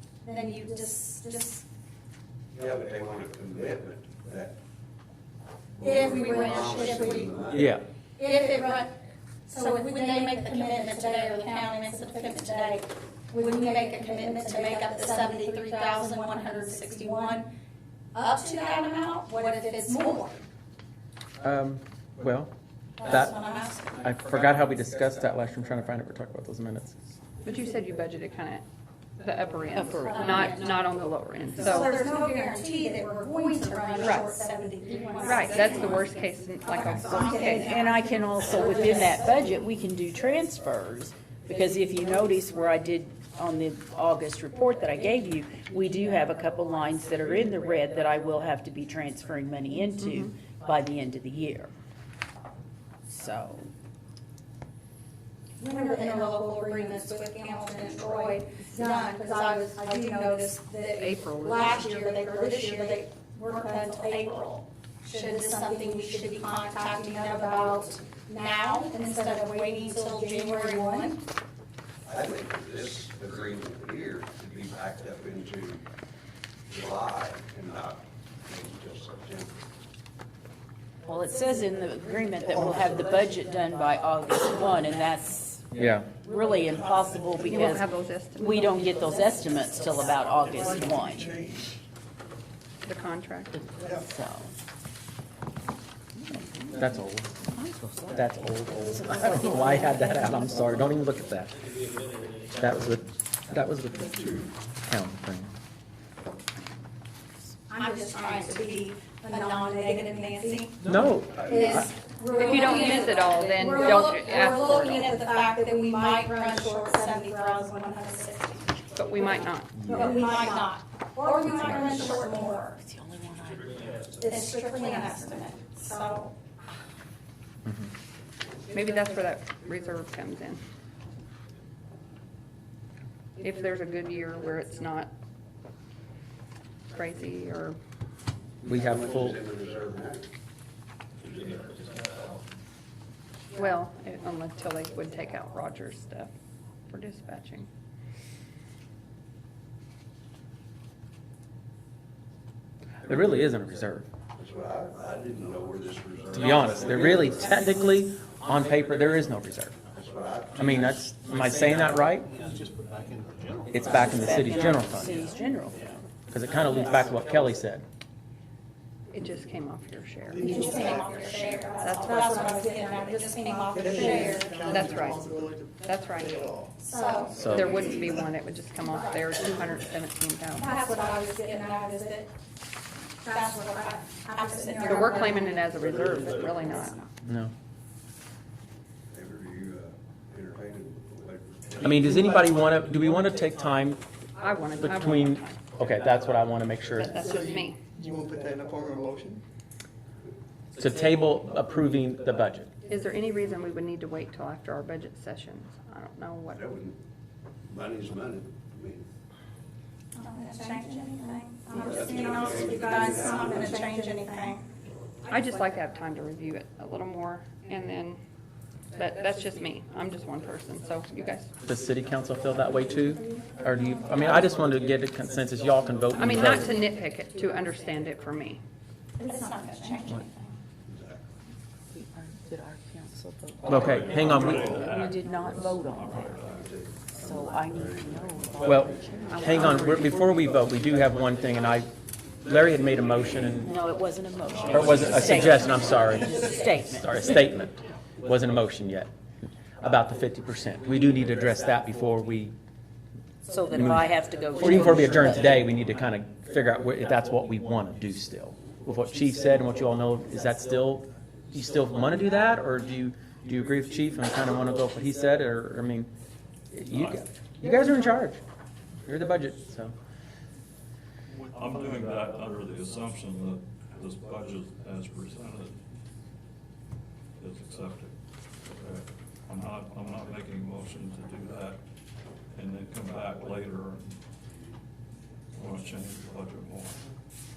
then you just, just, Yeah, but they want a commitment that. If we went out, if we- Yeah, if it run, so if we they make the commitment today, or the county makes the commitment today, would we make a commitment to make up the seventy-three thousand, one hundred sixty-one up to that amount? What if it's more? um, well, That's That- what I'm asking. I forgot how we discussed that last year. I'm trying to find it. We're talking about those minutes. But you said you budgeted kind of the upper end, Upper end. not, not on the lower end, So so, there's no guarantee that we're going to run short Right. seventy-three. right, that's the worst case, like a worst And, case. and I can also, within that budget, we can do transfers, because if you notice where I did on the August report that I gave you, we do have a couple lines that are in the red that I will have to be transferring money into Mm-hmm. by the end of the year. So, Remember the interlocal agreements with Hamilton and Troy done, because I was, I do notice that. April was- Last year, they, or this year, they weren't done until April. Should this something we should be contacting them about now instead of waiting till January one? I think this agreement here should be backed up into July and not until September. well, it says in the agreement that we'll have the budget done by August one, and that's Yeah, really impossible You won't because have those estimates, we don't get those estimates till about August one, the contract. so. that's old. That's old, old. I don't know why I had that out. I'm sorry. Don't even look at that. That was with, that was with the town thing. I'm just trying to be a non-negative Nancy. No, Is. we're If you don't looking at- miss it all, then we're don't look- ask for We're it looking all. at the fact that we might run short seventy thousand, one hundred sixty. But we might not. But we might not, or we might run short more. It's strictly an estimate, so. Maybe that's where that reserve comes in. If there's a good year where it's not crazy or, we How have much full, is in the reserve now? well, until they would take out Roger's stuff for dispatching. there really isn't a reserve. That's what I, I didn't know where this reserve. To be honest, there really technically, on paper, there is no reserve. That's what I. I mean, that's, am I saying that right? It's back in the city's general fund, City's general fund. because it kind of leads back to what Kelly said. It just came off your share. It just came off your share, that's all, that's what I was getting at, it just came off your share, That's right. That's right. so. So- There wouldn't be one, it would just come off there, two hundred seventeen thousand. That's what I was getting at, is it, that's what I, I was sitting there. But we're claiming it as a reserve, but really not. No. Ever you, uh, entertaining? I mean, does anybody want to, do we want to take time I wanted, I wanted, between, okay, that's what I want to make sure, but that's So just you- me. You want to put that in the form of a motion? to table approving the budget. Is there any reason we would need to wait till after our budget sessions? I don't know what, That wouldn't, money's money, I mean. I'm not gonna change anything, I'm just being honest with you guys, I'm not gonna change anything. I just like to have time to review it a little more and then, but that's just me. I'm just one person, so you guys. Does city council feel that way too? Or do you, I mean, I just wanted to get a consensus, y'all can vote. I mean, and not vote. to nitpick it, to understand it for me. It's not gonna change anything. Did our council vote? Okay, hang on, we- We did not vote on that, so I need to know. about well, the change. hang on, We're- before we vote, we do have one thing, and I, Larry had made a motion, and, No, it wasn't a motion. or was it a suggestion, I'm sorry. It was a statement. Sorry, a statement, wasn't a motion yet, about the fifty percent. We do need to address that before we So that if I have to go. Or even before we adjourn today, we need to kind of figure out where- if that's what we want to do still. With what Chief said and what you all know, is that still, do you still want to do that? Or do you, do you agree with Chief and kind of want to go with what he said? Or, I mean, you, g- you guys are in charge. You're the budget, so. I'm doing that under the assumption that this budget as presented is accepted. Okay? I'm not, I'm not making a motion to do that and then come back later and want to change the budget more.